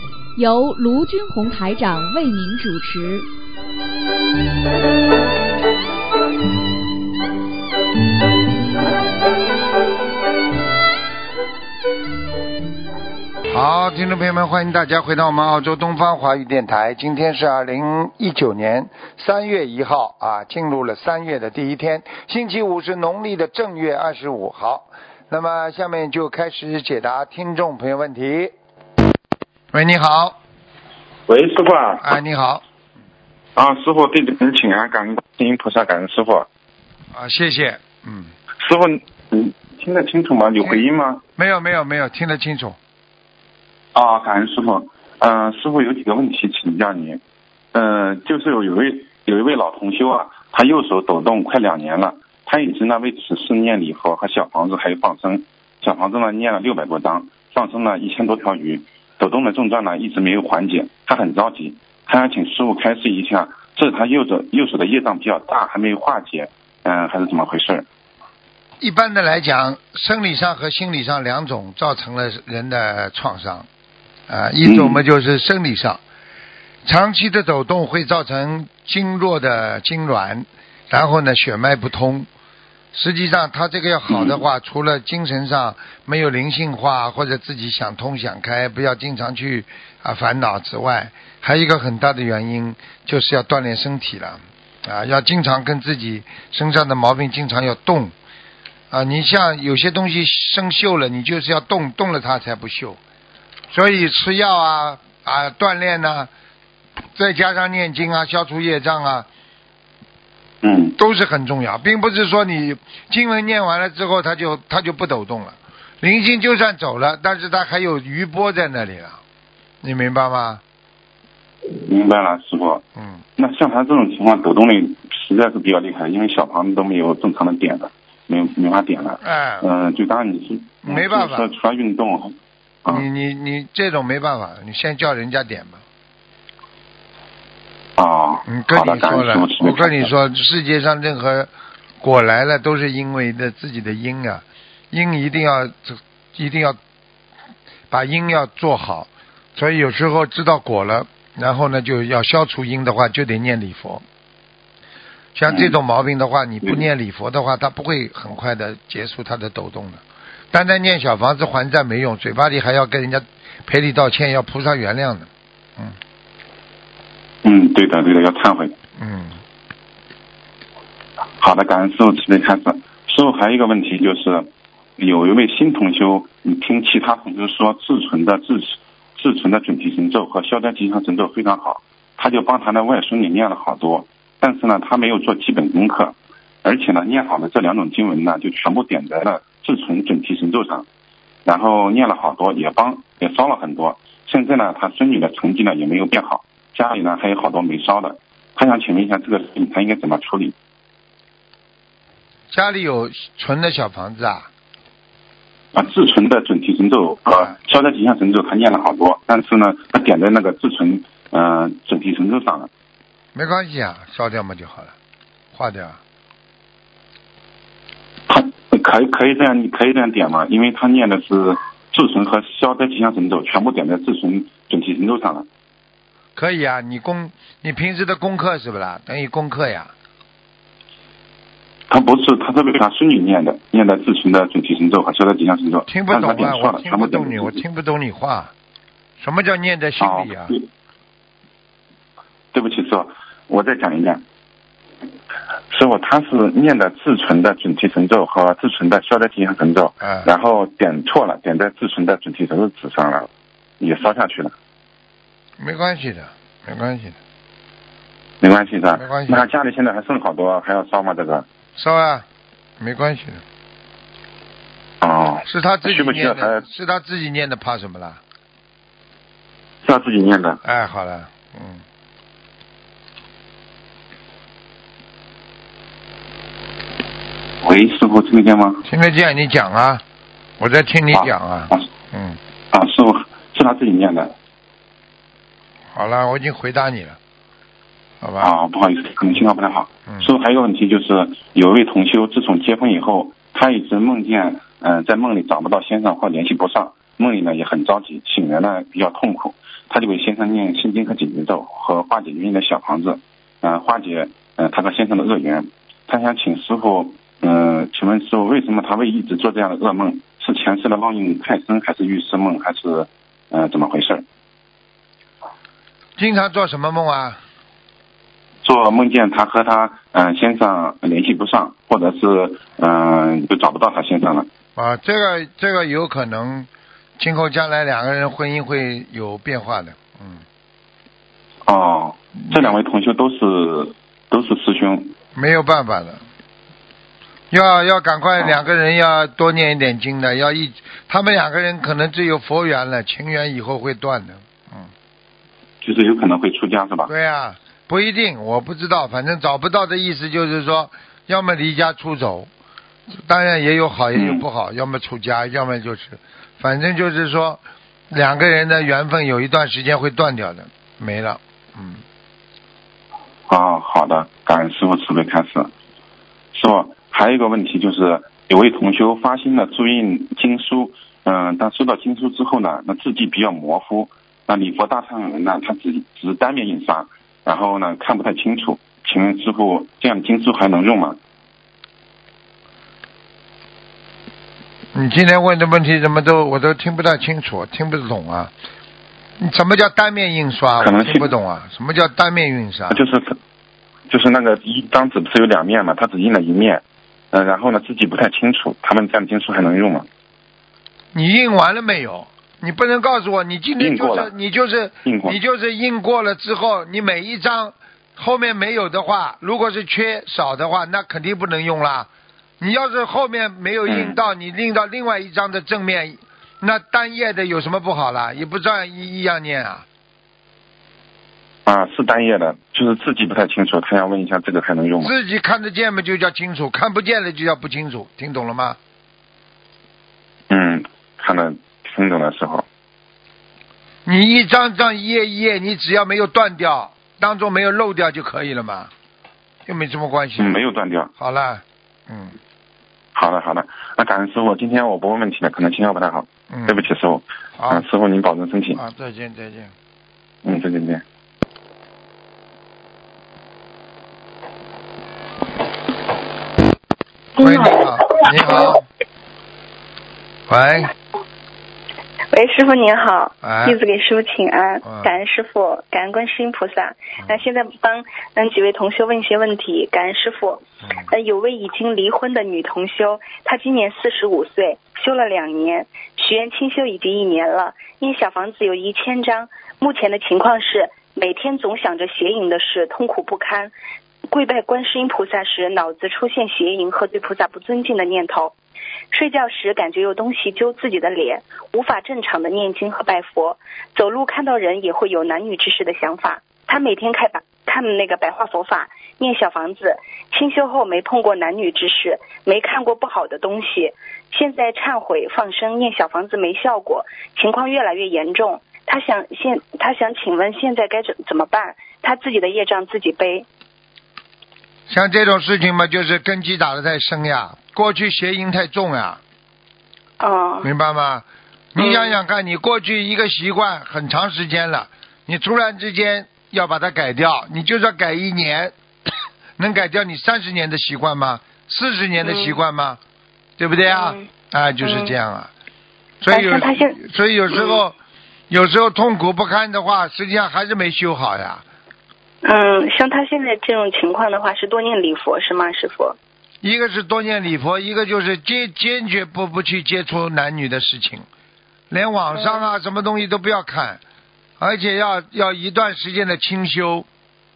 由卢军红台长为您主持。好，听众朋友们，欢迎大家回到我们澳洲东方华语电台。今天是二零一九年三月一号啊，进入了三月的第一天，星期五是农历的正月二十五。好，那么下面就开始解答听众朋友问题。喂，你好，喂，师傅啊！哎，你好，啊，师傅，弟子给您请安，感恩观音菩萨，感恩师傅。啊，谢谢，嗯，师傅，你听得清楚吗？有回音吗？没有没有没有，听得清楚。啊，感恩师傅。嗯、师傅有几个问题请教您。嗯、就是有有位有一位老同修啊，他右手抖动快两年了，他一直呢为此事念礼佛和小房子还有放生，小房子呢念了六百多张，放生了一千多条鱼，抖动的症状呢一直没有缓解，他很着急，他想请师傅开示一下，这是他右手右手的业障比较大，还没有化解，嗯、还是怎么回事？一般的来讲，生理上和心理上两种造成了人的创伤，啊，一种嘛就是生理上，长期的抖动会造成经络的痉挛，然后呢血脉不通。实际上，他这个要好的话，除了精神上没有灵性化或者自己想通想开，不要经常去啊烦恼之外，还有一个很大的原因就是要锻炼身体了啊，要经常跟自己身上的毛病经常要动。啊，你像有些东西生锈了，你就是要动，动了它才不锈。所以吃药啊啊锻炼呐、再加上念经啊，消除业障啊，嗯都是很重要，并不是说你经文念完了之后，它就它就不抖动了。灵性就算走了，但是它还有余波在那里了，你明白吗？明白了，师傅。嗯，那像他这种情况，抖动力实在是比较厉害，因为小房子都没有正常的点的，没没法点了。哎，嗯、就当然你是没办法就是说除了运动，啊你你你这种没办法，你先叫人家点吧。啊，嗯，跟，你说了我跟你，说，世界上任何果来了，都是因为的自己的因啊，因一定要一定要把因要做好，所以有时候知道果了，然后呢就要消除因的话，就得念礼佛。像这种毛病的话，你不念礼佛的话，它不会很快的结束它的抖动的。单单念小房子还债没用，嘴巴里还要跟人家赔礼道歉，要菩萨原谅的。嗯嗯，对的对的，要忏悔。嗯，好的，感恩师傅慈悲开示。师傅还有一个问题就是，有一位新同修，你听其他同修说自存的自自存的准提神咒和消灾吉祥神咒非常好，他就帮他的外孙女念了好多，但是呢，他没有做基本功课，而且呢，念好的这两种经文呢，就全部点在了自存准提神咒上，然后念了好多，也帮也烧了很多。现在呢，他孙女的成绩呢也没有变好，家里呢还有好多没烧的。他想请问一下，这个事情他应该怎么处理？家里有存的小房子啊，啊，自存的准提神咒和消灾吉祥神咒，他念了好多，但是呢，他点在那个自存嗯、呃准提神咒上了。没关系啊，烧掉嘛就好了，化掉。他可以可以这样，你可以这样点吗？因为他念的是自存和消灾吉祥神咒，全部点在自存准提神咒上了。可以啊，你功你平时的功课是不啦？等于功课呀。他不是，他是为他孙女念的，念的自存的准提神咒和消灾吉祥神咒，听不懂啊，我听不懂你，我听不懂你话。什么叫念在心里啊？对对不起，师傅，我再讲一遍。师傅，他是念的自存的准提神咒和自存的消灾吉祥神咒，嗯然后点错了，点在自存的准提神咒纸上了，也烧下去了，没关系的，没关系的，没关系是吧？没关系那家里现在还剩好多，还要烧吗？这个？烧啊，没关系的，哦，是他自己不念的，是他自己念的，怕什么啦？是他自己念的。哎，好了，嗯，喂，师傅听得见吗？听得见你讲啊，我在听你啊讲啊，啊嗯，啊，师傅是他自己念的。好了，我已经回答你了，好吧？啊，不好意思，可能信号不太好。嗯师傅还有一个问题就是，有一位同修，自从结婚以后，他一直梦见，嗯、在梦里找不到先生或联系不上，梦里呢也很着急，醒来呢比较痛苦，他就给先生念心经和解结咒和化解冤因的小房子，嗯、化解呃他和先生的恶缘。他想请师傅，嗯、请问师傅为什么他会一直做这样的噩梦？是前世的烙印太深，还是预示梦，还是嗯怎么回事？经常做什么梦啊？做梦见他和他嗯、呃先生联系不上，或者是嗯、呃就找不到他先生了。啊，这个这个有可能，今后将来两个人婚姻会有变化的。嗯，哦，这两位同学都是都是师兄。没有办法的，要要赶快哦两个人要多念一点经的，要一他们两个人可能只有佛缘了，情缘以后会断的。嗯，就是有可能会出家是吧？对呀、不一定，我不知道，反正找不到的意思就是说，要么离家出走，当然也有好也有不好，要么出家，要么就是，反正就是说，两个人的缘分有一段时间会断掉的，没了。嗯，啊，好的，感恩师傅慈悲开示。师傅，还有一个问题就是，有位同修发心了注印经书，嗯、但收到经书之后呢，那字迹比较模糊，那礼佛大忏悔文呢，它只只是单面印刷，然后呢看不太清楚。请问师傅，这样的经书还能用吗？你今天问的问题怎么都我都听不太清楚，听不懂啊。你什么叫单面印刷？可能听不懂啊。什么叫单面印刷？就是就是那个一张纸不是有两面嘛，他只印了一面，嗯、然后呢自己不太清楚，他们这样的经书还能用吗？你印完了没有？你不能告诉我，你今天就是你就是你就是印过了之后，你每一张后面没有的话，如果是缺少的话，那肯定不能用啦。你要是后面没有印到，你印到另外一张的正面，那单页的有什么不好啦？也不照样一一样念啊。啊，是单页的，就是自己不太清楚，他想问一下这个还能用吗？自己看得见嘛就叫清楚，看不见了就叫不清楚，听懂了吗？嗯，看得听懂的时候，你一张张一页一页，你只要没有断掉，当中没有漏掉就可以了嘛，又没什么关系。嗯，没有断掉。好了，嗯好的，好的。那感恩师傅，今天我不问问题了，可能信号不太好，嗯，对不起师傅。好嗯，师傅您保重身体。啊，再见再见。嗯，再见再见。喂，你好，你好。喂，喂，师傅您好哎，弟子给师傅请安嗯，感恩师傅，感恩观世音菩萨。那现在帮嗯几位同修问一些问题，感恩师傅。嗯呃，有位已经离婚的女同修，她今年四十五岁，修了两年，许愿清修已经一年了，因小房子有一千张。目前的情况是，每天总想着邪淫的事，痛苦不堪。跪拜观世音菩萨时，脑子出现邪淫和对菩萨不尊敬的念头。睡觉时感觉有东西揪自己的脸，无法正常的念经和拜佛。走路看到人也会有男女之事的想法。他每天看白看那个白话佛法，念小房子，清修后没碰过男女之事，没看过不好的东西。现在忏悔放生念小房子没效果，情况越来越严重。他想现他想请问现在该怎怎么办？他自己的业障自己背。像这种事情嘛，就是根基打得太深呀，过去邪淫太重呀，哦明白吗？嗯你想想看，你过去一个习惯很长时间了，你突然之间要把它改掉，你就算改一年，能改掉你三十年的习惯吗？四十年的习惯吗？对不对啊？嗯啊，就是这样啊。所以有所以有时候、有时候痛苦不堪的话，实际上还是没修好呀。嗯，像他现在这种情况的话，是多念礼佛是吗，师傅？一个是多念礼佛，一个就是坚坚决不不去接触男女的事情，连网上啊、什么东西都不要看，而且要要一段时间的清修。